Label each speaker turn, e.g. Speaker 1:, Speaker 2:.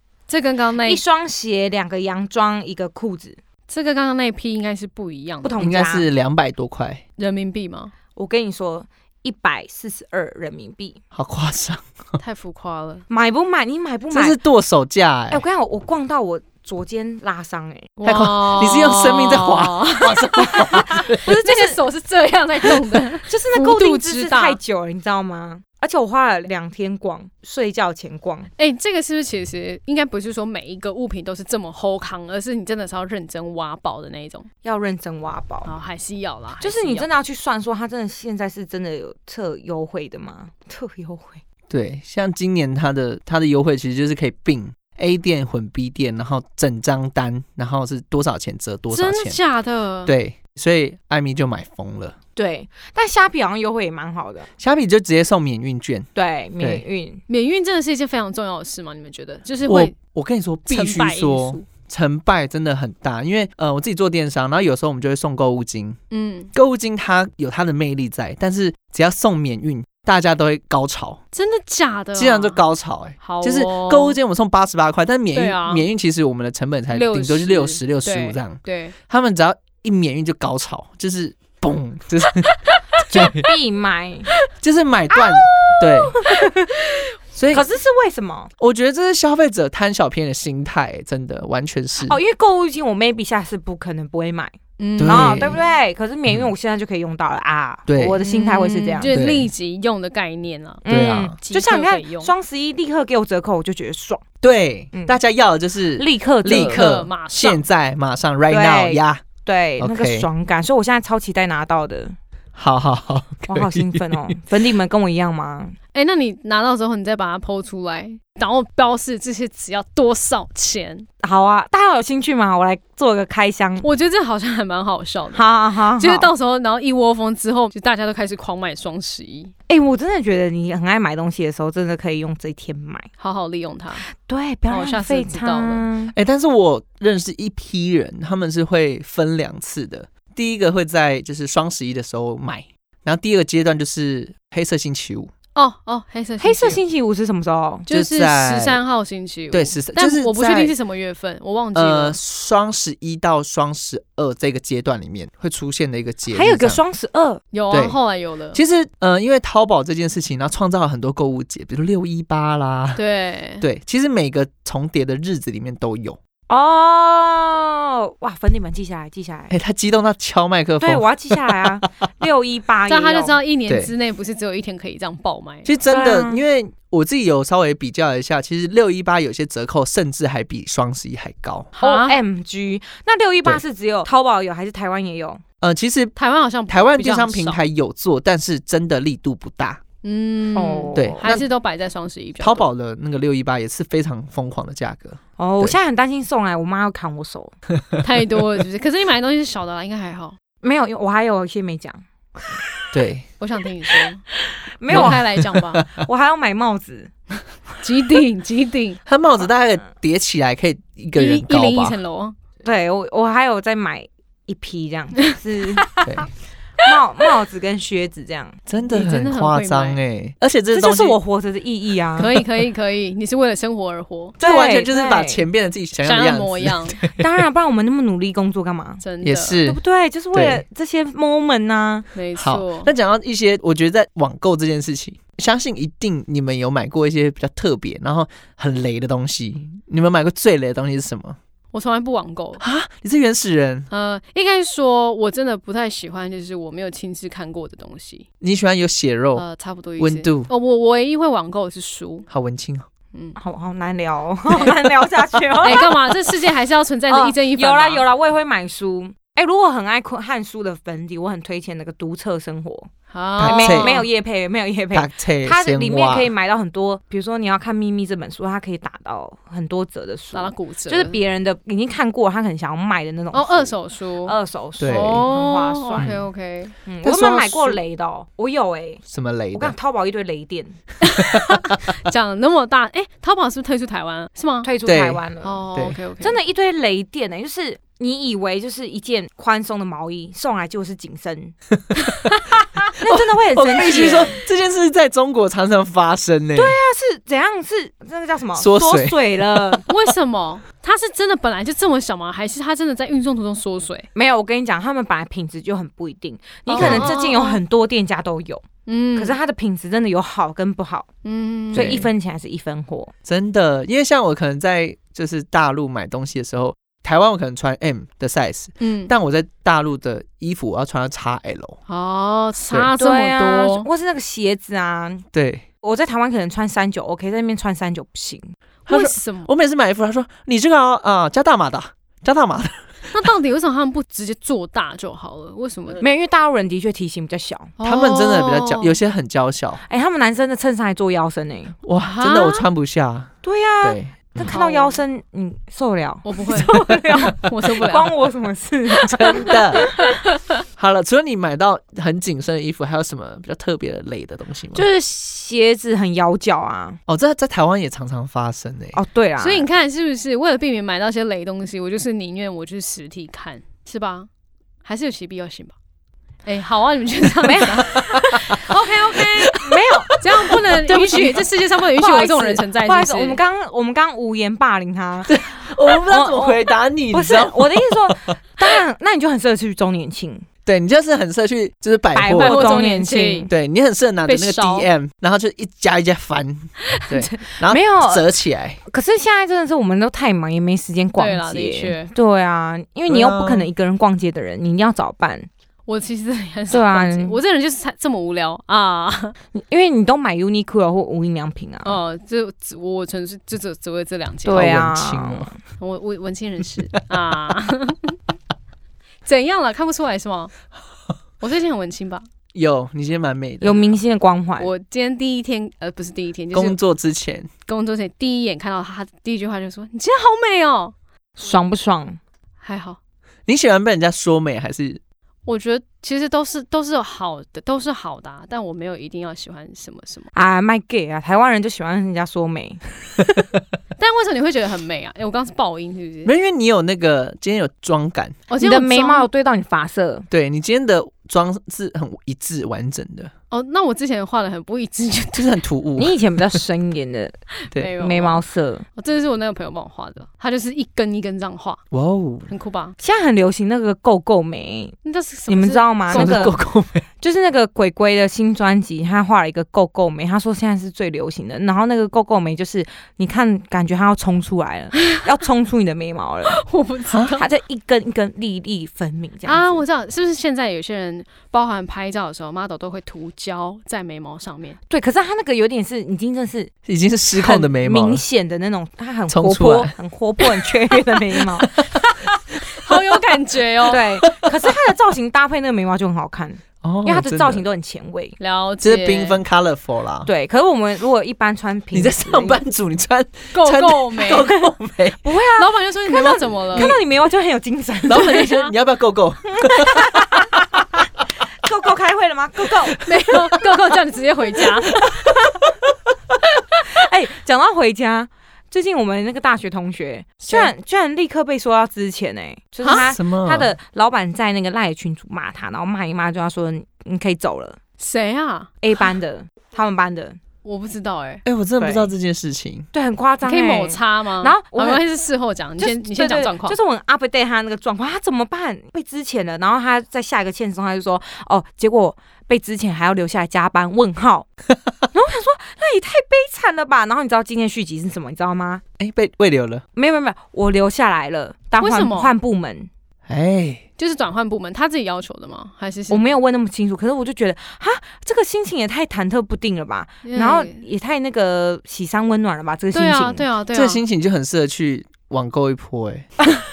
Speaker 1: 这跟刚刚那
Speaker 2: 一
Speaker 3: 哎
Speaker 1: 一，
Speaker 2: 双鞋、两个洋装、一个裤子，
Speaker 1: 这跟刚刚那一批应该是不一样
Speaker 2: 不
Speaker 1: 的，
Speaker 2: 同
Speaker 3: 应
Speaker 2: 家。
Speaker 3: 该是两百多块，
Speaker 1: 人民币吗？
Speaker 2: 我跟你说，一百四十二人民币，
Speaker 3: 好夸张，
Speaker 1: 太浮夸了，
Speaker 2: 买不买？你买不
Speaker 3: 这
Speaker 2: 买
Speaker 3: 是？剁手价
Speaker 2: 哎、
Speaker 3: 哎
Speaker 2: 我。跟你讲，我逛到我左肩拉伤、哎，
Speaker 3: 太夸
Speaker 1: 哇
Speaker 3: 你是用生命在划，
Speaker 1: 不是这个手是这样在动的，
Speaker 2: 就是那
Speaker 1: 幅
Speaker 2: 固定
Speaker 1: 度
Speaker 2: 姿
Speaker 1: 之
Speaker 2: 势
Speaker 1: 大
Speaker 2: 太久了，你知道吗？而且我花了两天逛，睡觉前逛。
Speaker 1: 哎、这个是不是其实应该不是说每一个物品都是这么齁康，而是你真的是要认真挖宝的那一种，
Speaker 2: 要认真挖宝。
Speaker 1: 好哦还是要啦，
Speaker 2: 啊就是你真
Speaker 1: 的
Speaker 2: 的要去算说，它真的现在是真的有特优惠的吗？ 特优惠，
Speaker 3: 对，像今年它的它的优惠其实就是可以并 A 店混 B 店，然后整张单，然后是多少钱折多少
Speaker 1: 真的
Speaker 3: 钱，
Speaker 1: 假的？，
Speaker 3: 对，所以艾米就买疯了。
Speaker 2: 对。但虾皮好像优惠也蛮好的，
Speaker 3: 虾米就直接送免运券，
Speaker 2: 对，免运。
Speaker 1: 免运真的是一件非常重要的事吗？你们觉得？就是
Speaker 3: 我
Speaker 1: 会
Speaker 3: 我跟你说，必
Speaker 1: 成
Speaker 3: 须
Speaker 1: 败因
Speaker 3: 说
Speaker 1: 素，
Speaker 3: 成败真的很大，因为呃，我自己做电商，然后有时候我们就会送购物金，
Speaker 1: 嗯，
Speaker 3: 购物金它有它的魅力在，但是只要送免运，大家都会高潮，
Speaker 1: 真的假的、啊？
Speaker 3: 基本上就高潮哎、
Speaker 1: 好哦、
Speaker 3: 就是购物金我们送八十八块，但是免
Speaker 1: 对
Speaker 3: 运、
Speaker 1: 啊
Speaker 3: 免运其实我们的成本才顶多是六十
Speaker 1: 60
Speaker 3: 六十五
Speaker 1: 对
Speaker 3: 这样，
Speaker 1: 对，
Speaker 3: 他们只要一免运就高潮，就是嘣，就是
Speaker 2: 必买。
Speaker 3: 就是买断，对，所以
Speaker 2: 可是是为什么？
Speaker 3: 我觉得这是消费者贪小便宜的心态、真的完全是
Speaker 2: 哦，因为购物金我 maybe 下次不可能不会买，
Speaker 1: 嗯
Speaker 3: 对
Speaker 2: 哦，对不对？可是免运我现在就可以用到了啊。
Speaker 3: 嗯对
Speaker 2: 我的心态会是这样
Speaker 1: 嗯。就是
Speaker 3: 对
Speaker 1: 立即用的概念啊。
Speaker 3: 对啊
Speaker 2: 嗯就像你
Speaker 1: 即刻可以
Speaker 2: 看
Speaker 1: 用
Speaker 2: 双十一立刻给我折扣，我就觉得爽，
Speaker 3: 对、
Speaker 2: 嗯
Speaker 3: 大家要的就是
Speaker 2: 立刻折
Speaker 3: 立刻
Speaker 1: 刻马上
Speaker 3: 现在马上 right
Speaker 2: 对
Speaker 3: now 呀、
Speaker 2: 对那个
Speaker 3: OK
Speaker 2: 爽感，所以我现在超期待拿到的。
Speaker 3: 好好好，
Speaker 2: 我
Speaker 3: 可
Speaker 2: 好
Speaker 3: 以
Speaker 2: 兴奋哦！粉底们跟我一样吗？
Speaker 1: 哎、那你拿到之后，你再把它剖出来，然后标示这些只要多少钱，
Speaker 2: 好啊，大家有兴趣吗？我来做个开箱。
Speaker 1: 我觉得这好像还蛮好笑的。
Speaker 2: 好好好，
Speaker 1: 就是
Speaker 2: 好
Speaker 1: 到时候，然后一窝蜂之后，就大家都开始狂买双十一，
Speaker 2: 哎、我真的觉得你很爱买东西的时候，真的可以用这一天买。
Speaker 1: 好好利用它。
Speaker 2: 对，不
Speaker 1: 好
Speaker 2: 要
Speaker 1: 我哦
Speaker 2: 浪
Speaker 1: 下次
Speaker 2: 费
Speaker 1: 知道了
Speaker 2: 它。
Speaker 3: 哎、但是我认识一批人，他们是会分两次的。第一个会在就是双十一的时候买，然后第二个阶段就是黑色星期五，
Speaker 1: 哦哦，黑色
Speaker 2: 黑色
Speaker 1: 期
Speaker 2: 星期五是什么时候？
Speaker 1: 五就是
Speaker 3: 就在
Speaker 1: 十三号星期五，
Speaker 3: 对，十三，
Speaker 1: 但
Speaker 3: 就是
Speaker 1: 我不确定
Speaker 3: 在
Speaker 1: 是什么月份，我忘记了
Speaker 3: 呃。双十一到双十二这个阶段里面会出现的一个节日。
Speaker 2: 还有一个
Speaker 3: 这样，
Speaker 2: 双十二，
Speaker 1: 有
Speaker 3: 对
Speaker 1: 啊，后来有了。
Speaker 3: 其实呃，因为淘宝这件事情，然后创造了很多购物节，比如六一八啦，
Speaker 1: 对，
Speaker 3: 对，其实每个重叠的日子里面都有。
Speaker 2: 哦，哇，粉底们记下来，记下来。
Speaker 3: 哎、他激动到敲麦克
Speaker 2: 对，
Speaker 3: 风。
Speaker 2: 我要记下来 啊。六一八，
Speaker 1: 这样他就知。道一年
Speaker 3: 对
Speaker 1: 之内不是只有一天可以这样爆买。
Speaker 3: 其实真的，
Speaker 2: 对啊
Speaker 3: 因为我自己有稍微比较一下，其实六一八有些折扣甚至还比双十一还高。
Speaker 1: 好
Speaker 2: O，M 哦 G，那六一八
Speaker 3: 对
Speaker 2: 是只有淘宝有还是台湾也有？
Speaker 3: 呃，其实
Speaker 1: 台湾好像
Speaker 3: 台湾
Speaker 1: 比
Speaker 3: 电
Speaker 1: 较
Speaker 3: 商平台有做，但是真的力度不大。
Speaker 1: 嗯，
Speaker 2: 哦，
Speaker 3: 对
Speaker 1: 还是都摆在双十一比较
Speaker 3: 淘
Speaker 1: 多。
Speaker 3: 宝的那个六一八也是非常疯狂的 价格，
Speaker 2: 哦，我
Speaker 3: 对
Speaker 2: 现在很担心送来，我妈要砍我手。
Speaker 1: 太多了，是不是？可是你买的东西是小的啦，应该还好。
Speaker 2: 没有，因为我还有一些没讲，
Speaker 3: 对，
Speaker 1: 我想听你 说，
Speaker 2: 没有，
Speaker 1: 分
Speaker 2: 啊，
Speaker 1: 开来讲吧。
Speaker 2: 我还要买帽子，
Speaker 1: 几顶几顶，
Speaker 3: 它帽子大概叠起来可以一个
Speaker 1: 一
Speaker 3: 人
Speaker 1: 一
Speaker 3: 高
Speaker 1: 零一
Speaker 3: 吧，
Speaker 1: 层楼，
Speaker 2: 对我我还有再买一 批这样，是
Speaker 3: 对，
Speaker 2: 帽帽子跟靴子这样，
Speaker 3: 真的
Speaker 1: 你真的
Speaker 3: 很
Speaker 1: 很
Speaker 3: 夸
Speaker 1: 会
Speaker 3: 张
Speaker 1: 买
Speaker 3: 哎，而且这
Speaker 2: 这
Speaker 3: 些
Speaker 2: 就
Speaker 3: 东西
Speaker 2: 是我活着的意义啊！
Speaker 1: 可以可以可以，你是为了生活而 活，
Speaker 3: 这完全就是
Speaker 2: 对
Speaker 3: 把
Speaker 2: 对
Speaker 3: 钱 变成自己想要
Speaker 1: 想
Speaker 3: 的
Speaker 1: 要
Speaker 3: 样
Speaker 1: 模
Speaker 3: 子，
Speaker 1: 样，
Speaker 2: 当然，不然我们那么努力工作干嘛？
Speaker 1: 真的
Speaker 3: 也，是
Speaker 2: 对不对？就是为了这些 moment 啊呐、，
Speaker 1: 没
Speaker 3: 好
Speaker 1: 错，
Speaker 3: 那。讲到一些，我觉得在网购这件事情，相信一定你们有买过一些比较特别，然后很雷的东西。你们买过最雷的东西是什么？
Speaker 1: 我从来不网购，
Speaker 3: 你是原始人，
Speaker 1: 呃，应该说我真的不太喜欢，就是我没有亲自看过的东西，
Speaker 3: 你喜欢有血肉，
Speaker 1: 呃，差不多意思。
Speaker 3: 哦温度
Speaker 1: 哦，我我唯一会网购的是书，
Speaker 3: 好文青哦。
Speaker 1: 嗯
Speaker 2: 好好难聊、哦， 好难聊下去哦。
Speaker 1: 哎、干嘛？这世界还是要存在着一正一反、
Speaker 2: 有啦有
Speaker 1: 啦，
Speaker 2: 啦，我也会买书。哎、如果很爱看看书的粉底，我很推荐那个《读册生活》
Speaker 1: 好，
Speaker 3: 没
Speaker 2: 没有叶配，没有叶配，
Speaker 3: 大菜
Speaker 2: 它
Speaker 3: 鲜
Speaker 2: 里面
Speaker 3: 花
Speaker 2: 可以买到很多，比如说你要看《秘密》这本书，它可以打到很多折的书
Speaker 1: 打，到骨折，
Speaker 2: 就是别人的已经看过，他很想要卖的那种
Speaker 1: 哦
Speaker 2: 书
Speaker 1: 二手书，
Speaker 2: 二手书，
Speaker 3: 对
Speaker 2: 呃很划
Speaker 1: 哦
Speaker 2: 算。
Speaker 1: ，OK OK，
Speaker 2: 嗯，我
Speaker 3: 但
Speaker 2: 有没
Speaker 3: 说
Speaker 2: 有
Speaker 3: 到
Speaker 2: 买过
Speaker 3: 书
Speaker 2: 雷的哦？我有哎、
Speaker 3: 什么雷
Speaker 2: 我看
Speaker 3: 的？
Speaker 2: 淘宝一堆雷店
Speaker 1: 讲那么大，哎、淘宝是不是退出台湾是吗？
Speaker 2: 退出
Speaker 3: 对
Speaker 2: 台湾了，
Speaker 1: 哦
Speaker 3: 对
Speaker 1: ，OK OK，
Speaker 2: 真的，一堆雷店呢、就是你以为就是一件宽松的毛衣，送来就是紧身，那真的会
Speaker 3: 我
Speaker 2: 很生
Speaker 3: 必
Speaker 2: 气、欸
Speaker 3: 须说，这件事在中国常常发生呢、对啊，
Speaker 2: 那是怎样？是那个叫什么？
Speaker 3: 缩水
Speaker 2: 了？
Speaker 1: 为什么？它是真的本来就这么小吗？还是它真的在运送途中缩水？
Speaker 2: 没有，我跟你讲，他们本来品质就很不一定，你可能
Speaker 3: 哦
Speaker 2: 这件有很多店家都有，
Speaker 1: 嗯
Speaker 2: 可是它的品质真的有好跟不好，
Speaker 1: 嗯
Speaker 2: 所以
Speaker 3: 对
Speaker 2: 一分钱还是一分货。
Speaker 3: 真的，因为像我可能在就是大陆买东西的时候，台湾我可能穿 M 的 size，
Speaker 1: 嗯，
Speaker 3: 但我在大陆的衣服我要穿到 XL，
Speaker 1: 哦，差这
Speaker 2: 对
Speaker 1: 么
Speaker 2: 啊，
Speaker 1: 多，
Speaker 2: 或是那个鞋子啊，
Speaker 3: 对。
Speaker 2: 我在台湾可能穿三九 OK，在那边穿三九不行。
Speaker 3: 他
Speaker 1: 为
Speaker 3: 说
Speaker 1: 什么？
Speaker 3: 我每次买衣服，他说你这个啊、啊加大码的，加大码的，
Speaker 1: 那到底为什么他们不直接做大就好了？为什么？
Speaker 2: 没有，因为大陆人的确体型比较小，
Speaker 3: 呃他们真的比较娇，
Speaker 1: 哦
Speaker 3: 有些很娇小，
Speaker 2: 哎、他们男生的衬衫还做腰身呢、欸
Speaker 3: 哇，真的我穿不下。
Speaker 2: 对啊呀、
Speaker 3: 对，
Speaker 2: 啊
Speaker 3: 啊
Speaker 2: 那看到腰身，你受得了？
Speaker 1: 我不会，
Speaker 2: 受得了，
Speaker 1: 我受不 了
Speaker 2: 关。我什么事？
Speaker 3: 真的。 好了，除了你买到很紧身的衣服，还有什么比较特别的类的东西吗？
Speaker 2: 就是鞋子很咬脚啊。
Speaker 3: 哦，这在台湾也常常发生欸诶、
Speaker 2: 哦，对啦，
Speaker 1: 所以你看，是不是为了避免买到一些雷东西，我就是宁愿我去实体看，是吧？还是有其必要性吧？哎、好啊，你们就这样没有？OK OK，
Speaker 2: 没有
Speaker 1: 这样不能
Speaker 2: 对不
Speaker 1: 允
Speaker 2: 起
Speaker 1: 许，这世界上不能允许
Speaker 2: 不
Speaker 1: 我
Speaker 2: 好意
Speaker 1: 这
Speaker 2: 思
Speaker 1: 种人存在。
Speaker 2: 不好意思，
Speaker 1: 是
Speaker 2: 我
Speaker 1: 是
Speaker 2: 们刚刚我们刚刚无言霸凌他，
Speaker 3: 我不知道怎么回答你，
Speaker 2: 哦不
Speaker 3: 你
Speaker 2: 是
Speaker 3: 知道吗？
Speaker 2: 我的意思说，当然，那你就很适合去周年庆，
Speaker 3: 对你就是很适合去，就是百
Speaker 1: 百
Speaker 3: 货。
Speaker 1: 货周
Speaker 2: 周
Speaker 1: 年
Speaker 2: 年
Speaker 1: 庆
Speaker 2: 庆。
Speaker 3: 对你很适合拿着那
Speaker 1: 被
Speaker 3: 个
Speaker 1: 烧
Speaker 3: DM，然后就一家一家翻，对，然后
Speaker 2: 没有
Speaker 3: 折起来，
Speaker 2: 可是现在真的是我们都太忙，也没时间逛
Speaker 1: 对啦的
Speaker 2: 街
Speaker 1: 确。
Speaker 2: 对啊，因为你
Speaker 3: 对
Speaker 2: 又
Speaker 3: 啊
Speaker 2: 不可能一个人逛街的人，你一定要找伴。
Speaker 1: 我其实很少
Speaker 2: 对啊
Speaker 1: 逛街，我这个人就是才这么无聊啊！
Speaker 2: 你因为你都买 Uniqlo 或无印良品啊。
Speaker 1: 哦，就只我纯粹就只只会这两件，
Speaker 2: 对
Speaker 3: 好
Speaker 2: 啊
Speaker 3: 文青哦，
Speaker 1: 我我文青人士啊， 怎样了？看不出来是 吗？我最近很文青吧？
Speaker 3: 有你今天蛮美的。
Speaker 2: 有明星的光环，
Speaker 1: 我今天第一天，呃，不是第一天，就是
Speaker 3: 工作之前，
Speaker 1: 工作前第一眼看到他，他第一句话就说：“你今天好美哦。
Speaker 2: 爽不爽？”
Speaker 1: 还好，
Speaker 3: 你喜欢被人家说美还是？
Speaker 1: 我觉得其实都是都是有好的，都是好的啊、但我没有一定要喜欢什么什么。
Speaker 2: 啊，卖 gay 啊，台湾人就喜欢人家说美，
Speaker 1: 但为什么你会觉得很美啊？哎、我刚刚是爆音是不是？哦
Speaker 3: 没有，因为你有那个今天有妆感，
Speaker 1: 我
Speaker 2: 你
Speaker 1: 今天
Speaker 2: 的
Speaker 1: 有
Speaker 2: 眉
Speaker 1: 妆
Speaker 2: 毛有对到你 发色，
Speaker 3: 对你今天的妆是很一致完整的，
Speaker 1: 哦，那我之前画的很不一致，就
Speaker 3: 就是很突兀。
Speaker 2: 你以前比较深一点的
Speaker 3: 对，
Speaker 1: 有
Speaker 2: 眉毛色，
Speaker 1: 哦，这是我那个朋友帮我画的，他就是一根一根这样画，
Speaker 3: 哇哦，
Speaker 1: 很酷吧？
Speaker 2: 现在很流行那个够够眉，
Speaker 1: 那是什么？
Speaker 2: 你们知？道吗？
Speaker 3: 什
Speaker 2: 那
Speaker 3: 么是狗
Speaker 2: 个
Speaker 3: 狗美？
Speaker 2: 就是那个鬼鬼的新专辑，他画了一个够够眉，他说现在是最流行的，然后那个够够眉就是你看感觉他要冲出 来了，要冲出你的眉毛了，
Speaker 1: 我不知道
Speaker 2: 他在一根一根粒粒分明这样
Speaker 1: 啊，
Speaker 2: 啊，
Speaker 1: 我知道，是不是现在有些人包含拍照的时候，model 都会涂胶在眉毛上面？
Speaker 2: 对，可是他那个有点是已经真的是
Speaker 3: 已经是失控的眉毛
Speaker 2: 很
Speaker 3: 了
Speaker 2: 明，显的那种，他很
Speaker 3: 冲
Speaker 2: 活
Speaker 3: 出来
Speaker 2: 泼、很活泼、很雀跃的眉 毛。
Speaker 1: 好有感觉哦！
Speaker 2: 对，可是他的造型搭配那个眉毛就很好看。
Speaker 3: 哦，
Speaker 2: 因为它的造型
Speaker 3: 都
Speaker 2: 都很前卫。
Speaker 1: 了
Speaker 3: 只
Speaker 1: 解，
Speaker 3: 是缤纷 colorful 啦。
Speaker 2: 对，可是我们如果一般穿平，
Speaker 3: 你在上班族，你穿
Speaker 1: 够
Speaker 3: 真的
Speaker 1: 够 美。
Speaker 3: 够够没？
Speaker 2: 不会啊？
Speaker 1: 老板就说你眉毛怎
Speaker 3: 呃
Speaker 1: 么了？
Speaker 2: 看到你眉毛就很有精神。
Speaker 3: 老板就 说你要不要够够？
Speaker 2: 够够开会了吗？够够。
Speaker 1: 没有，够够叫你直接回家。
Speaker 2: 哎，讲到回家，最近我们那个大学同学，居然居然立刻被说要之前哎、就是他
Speaker 3: 什么？
Speaker 2: 他的老板在那个赖群主骂他，然后骂一骂就要说你你可以走了
Speaker 1: 谁啊？
Speaker 2: ，A 班的，他们班的，
Speaker 1: 我不知道哎、
Speaker 3: 哎，我真的不知道这件事情。
Speaker 2: 对，很夸
Speaker 1: 你
Speaker 2: 张、
Speaker 1: 可以
Speaker 2: 哎
Speaker 1: 某擦吗？
Speaker 2: 然后我
Speaker 1: 我
Speaker 2: 很
Speaker 1: 们是事后讲，你
Speaker 2: 就是
Speaker 1: 先你先讲
Speaker 2: 对对
Speaker 1: 状况
Speaker 2: 就。是我很 update 他那个状况，他怎么办？被之前了，然后他在下一个线中他就说，哦，结果被之前还要留下来加班？问号。然后我想说，那也太悲惨了吧。然后你知道今天续集是什么？你知道吗？
Speaker 3: 哎，被喂流了。
Speaker 2: 没有没有没有，我留下来了，但
Speaker 1: 为什
Speaker 2: 换
Speaker 1: 么
Speaker 2: 换部门，
Speaker 3: 哎，
Speaker 1: 就是转换部门，他自己要求的吗？还是是
Speaker 2: 我没有问那么清楚，可是我就觉得，哈，这个心情也太忐忑不定了吧，
Speaker 1: 嗯
Speaker 2: 然后也太那个喜伤温暖了吧，这个心
Speaker 1: 对
Speaker 2: 情。
Speaker 1: 啊对啊对
Speaker 3: 这个
Speaker 1: 啊！
Speaker 3: 心情就很适合去网购一波哎。